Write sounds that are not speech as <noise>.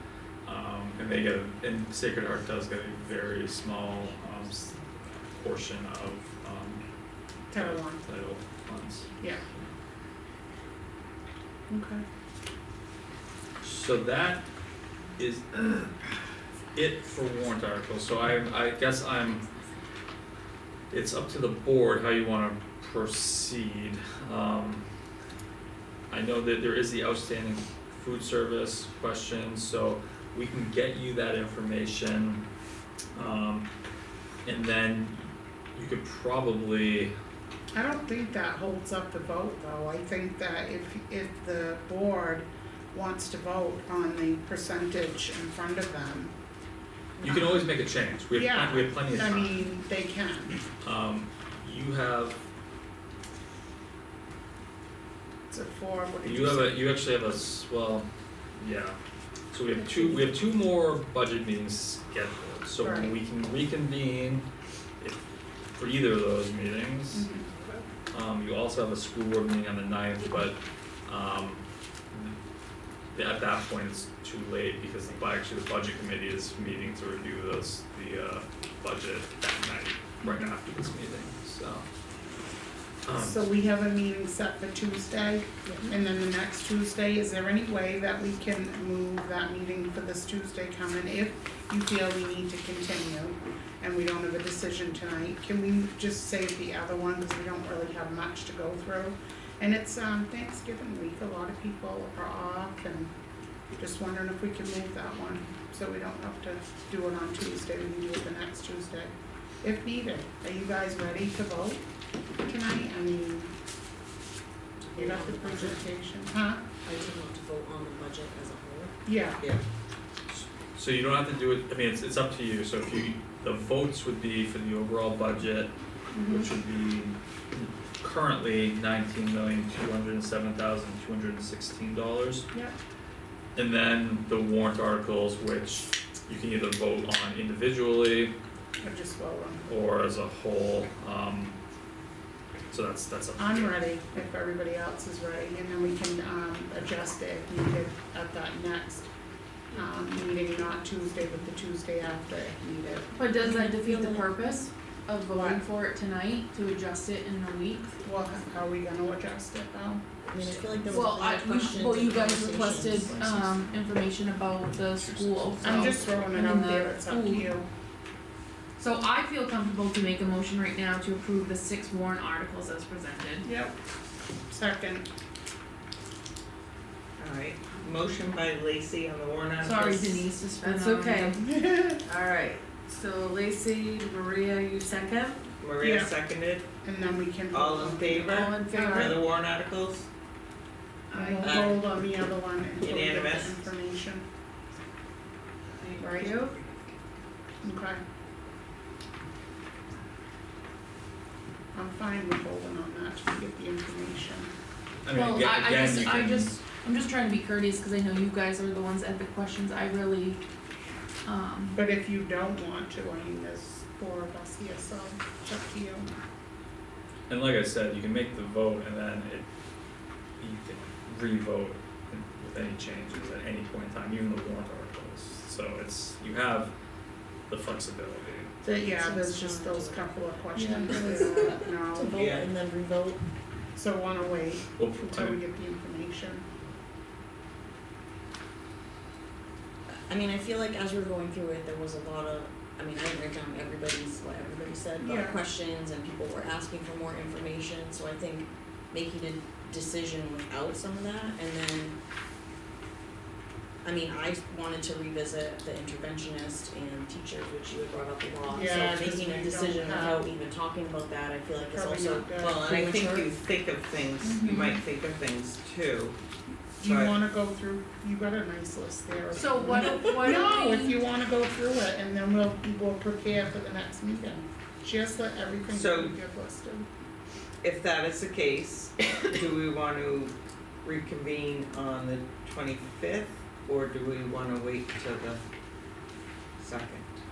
Um, and they get, a- and Sacred Heart does get a very small, um, s- portion of, um, Title one, title funds. yeah. Okay. So that is it for warrant articles, so I, I guess I'm, it's up to the board how you wanna proceed, um. I know that there is the outstanding food service question, so we can get you that information. Um, and then you could probably, I don't think that holds up the vote though, I think that if, if the board wants to vote on the percentage in front of them, you can always make a change, we have, plen- we have plenty of I time. mean, they can, Um, you have it's a four, what did You you have say? a, you actually have a, s- well, yeah, so we have two, we have two more budget meetings scheduled, so Right. we can reconvene if, for either of those meetings. Mhm. Um, you also have a school board meeting on the ninth, but, um, th- at that point, it's too late because the, bu- actually, the budget committee is meeting to review those, the, uh, budget that night, right after this meeting, so. Um, So we have a meeting set for Tuesday, and then the next Tuesday, is there any way that we can move that meeting for this Tuesday coming? If you feel we need to continue and we don't have a decision tonight, can we just save the other one, cause we don't really have much to go through? And it's um Thanksgiving week, a lot of people are off and just wondering if we can move that one, so we don't have to do it on Tuesday, we can do it the next Tuesday. If needed, are you guys ready to vote? tonight, I mean, you got the presentation, huh? I do want to vote on the budget as a whole. Yeah, Yeah. So you don't have to do it, I mean, it's it's up to you, so if you, the votes would be for the overall budget, Mm-hmm. Mm-hmm. which would be currently nineteen million, two hundred and seven thousand, two hundred and sixteen dollars. Yep. And then the warrant articles, which you can either vote on individually I just vote on. or as a whole, um, so that's, that's up to you. I'm ready, if everybody else is ready, and then we can, um, adjust it if needed at that next, um, meeting, not Tuesday, but the Tuesday after if needed. But does that defeat the purpose of voting What? for it tonight to adjust it in a week? Well, h- how are we gonna adjust it though? I mean, I feel like there was Well, a I, lot of you, questions well, you and guys requested, conversations. um, information about the school, so. I'm just throwing it and out the there, it's up to food. you. So I feel comfortable to make a motion right now to approve the six warrant articles as presented. Yep. Second, Alright, motion by Lacey on the warrant Sorry articles. Denise, just been That's on okay. the- <laughs> Alright, so Lacey, Maria, you second? Maria Yeah. seconded, and then we can. all in All favor in for favor? the warrant articles? I will Aye. hold on the other one until we get the Unanimous. information, Thank you. okay? I'm fine with holding on that to get the information. I mean, Well, aga- I, I again, you just, can. I just, I'm just trying to be courteous, cause I know you guys are the ones that have the questions, I really, um, But if you don't want to, I mean, there's four of us here, so it's up to you. And like I said, you can make the vote and then it, you can re-vote with any changes at any point in time, even the warrant articles. So it's, you have the flexibility. But yeah, there's Sounds just fine. those couple of questions, Yeah. that <laughs> we don't To know. vote Yeah. and then revote. so wanna wait Well, until we I, get the information. I mean, I feel like as we were going through it, there was a lot of, I mean, I didn't write down everybody's, what everybody said, Yeah. but questions and people were asking for more information, so I think making a decision without some of that and then I mean, I wanted to revisit the interventionist and teachers, which you had brought up a lot, Yeah, 'cause so making we a don't decision have- without even talking about that, I feel like is Probably also not good. Well, and I think Premature. you think of things, you Mhm. might think of things too. Do you Right. wanna go through, you got a nice list there. so what, what No, if you wanna go through it and then we'll, we'll prepare for the next meeting. Just let everything So- that we have listed. If that is the case, do we want to reconvene on the twenty-fifth or do we want to wait till the second?